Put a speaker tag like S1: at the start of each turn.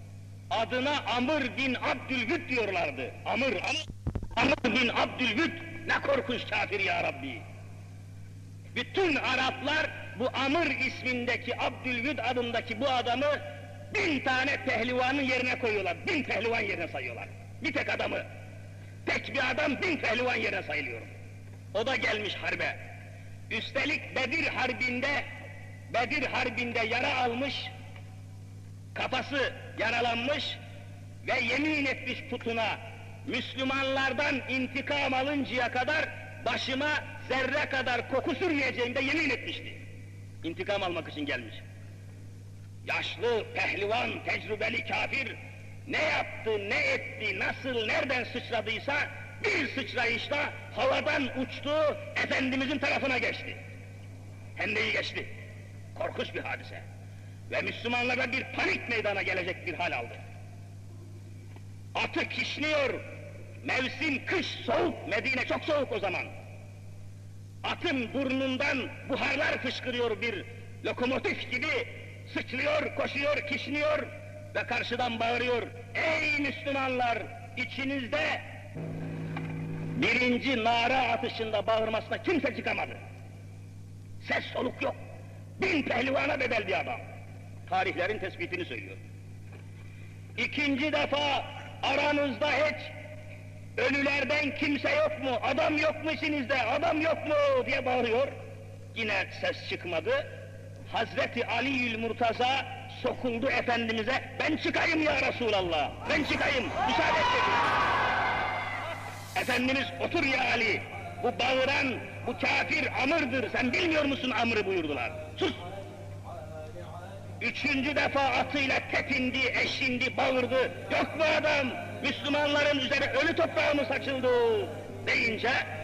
S1: Adına Amr bin Abdülvüt diyorlardı. Amr, Amr, Amr bin Abdülvüt ne korkunç kafir ya Rabbi. Bütün Araplar bu Amr ismindeki Abdülvüd adındaki bu adamı bin tane pehlivanın yerine koyuyorlar. Bin pehlivan yerine sayıyorlar. Bir tek adamı. Tek bir adam bin pehlivan yerine sayılıyor. O da gelmiş harbe. Üstelik Bedir Harbi'nde Bedir Harbi'nde yara almış, kafası yaralanmış ve yemin etmiş putuna Müslümanlardan intikam alıncaya kadar başıma zerre kadar koku sürmeyeceğim de yemin etmişti. İntikam almak için gelmiş. Yaşlı, pehlivan, tecrübeli kafir ne yaptı, ne etti, nasıl, nereden sıçradıysa bir sıçrayışta havadan uçtu, Efendimizin tarafına geçti. Hendeyi geçti. Korkunç bir hadise. Ve Müslümanlara bir panik meydana gelecek bir hal aldı. Atı kişniyor, mevsim kış soğuk, Medine çok soğuk o zaman. Atın burnundan buharlar fışkırıyor bir lokomotif gibi, sıçrıyor, koşuyor, kişniyor ve karşıdan bağırıyor. Ey Müslümanlar, içinizde birinci nara atışında bağırmasına kimse çıkamadı. Ses soluk yok. Bin pehlivana bedel bir adam. Tarihlerin tespitini söylüyor. İkinci defa aranızda hiç ölülerden kimse yok mu, adam yok mu içinizde, adam yok mu diye bağırıyor. Yine ses çıkmadı. Hazreti Ali'ül Murtaza sokuldu Efendimiz'e, ben çıkayım ya Resulallah, ben çıkayım, müsaade et. Efendimiz otur ya Ali, bu bağıran, bu kafir Amr'dır, sen bilmiyor musun Amr'ı buyurdular. Sus! Üçüncü defa atıyla tepindi, eşindi, bağırdı. Yok mu adam? Müslümanların üzerine ölü toprağı mı saçıldı? Deyince